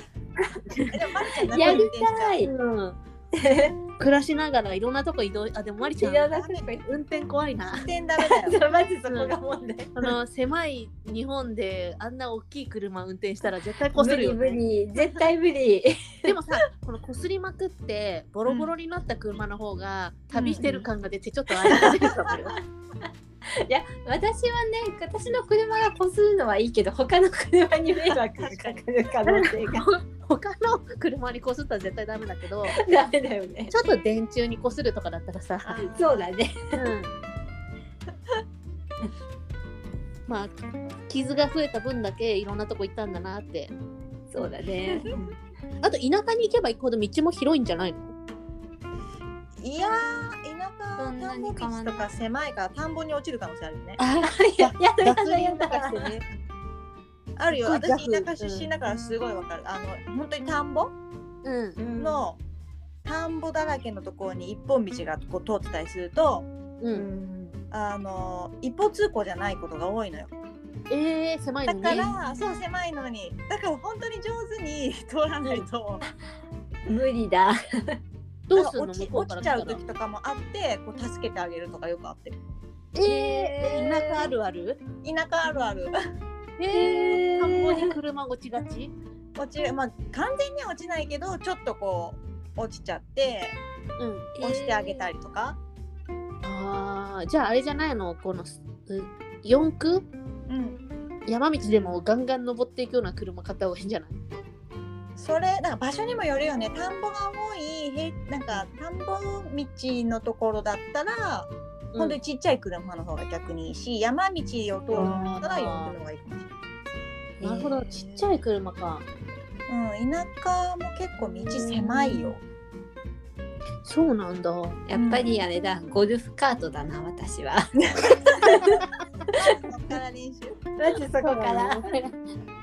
えでもマリちゃんやりたい。うん、暮らしながらいろんなとこ移動あでもマリちゃんいろんなとこ行って運転怖いな運転ダメだよ。そうまずそこが問題。その狭い日本であんな大きい車運転したら絶対こするよ、ね、無理無理絶対無理。 でもさ、このこすりまくってボロボロになった車の方が旅してる感が出てちょっとあれが出てたのよ。いや私はね私の車がこするのはいいけど他の車に迷惑がかかる可能 性が他の車にこすったら絶対ダメだけ ど、ダメだよね。ちょっと電柱にこするとかだったらさ、 あ そうだね。うんまあ傷が増えた分だけいろんなとこ行ったんだなって。そうだね。あと田舎に行けば行くほど道も広いんじゃないの？いやー田舎は田んぼ道とか狭いから田んぼに落ちる可能性あるよ ね。あいややだや脱だや輪とかしだて。ね。あるよ。すごい私ギャフ田舎出身だからすごいわかる。あの本当に田んぼうんの、の田んぼだらけのところに一本道がこう通ってたりすると、う。うんん、あの一方通行じゃないことが多いのよ。えー、狭いのだね。から、そう狭いのに、だから本当に上手に通らないと、無理だ。どうするのなんか落向ちこう落かちらちゃう見時とかもあって、こう助けてあげるとかよくあってる。たらえー、田舎あるある？田舎あるあ る。ええーー、田んぼに車落ちがち落ちる、まあ完全には落ちないけど、ちょっとこう落ちちゃってうん。押してあげたりとか。ああ、じゃああれじゃないのこのすう四駆うん。山道でもガンガン登っていくような車買った方がいいんじゃないそれなんか場所にもよるよね。田んぼが多いへなんか田んぼ道のところだったら、うん本当にちっちゃい車の方が逆にいいし、山道を通るんだったら呼んでの方がいいかもしれない。なるほど、ちっちゃい車か。うん、田舎も結構道狭いよ。そうなんだ。やっぱりあれだ、ゴルフカートだな、私は。そっから練習。まずそこから。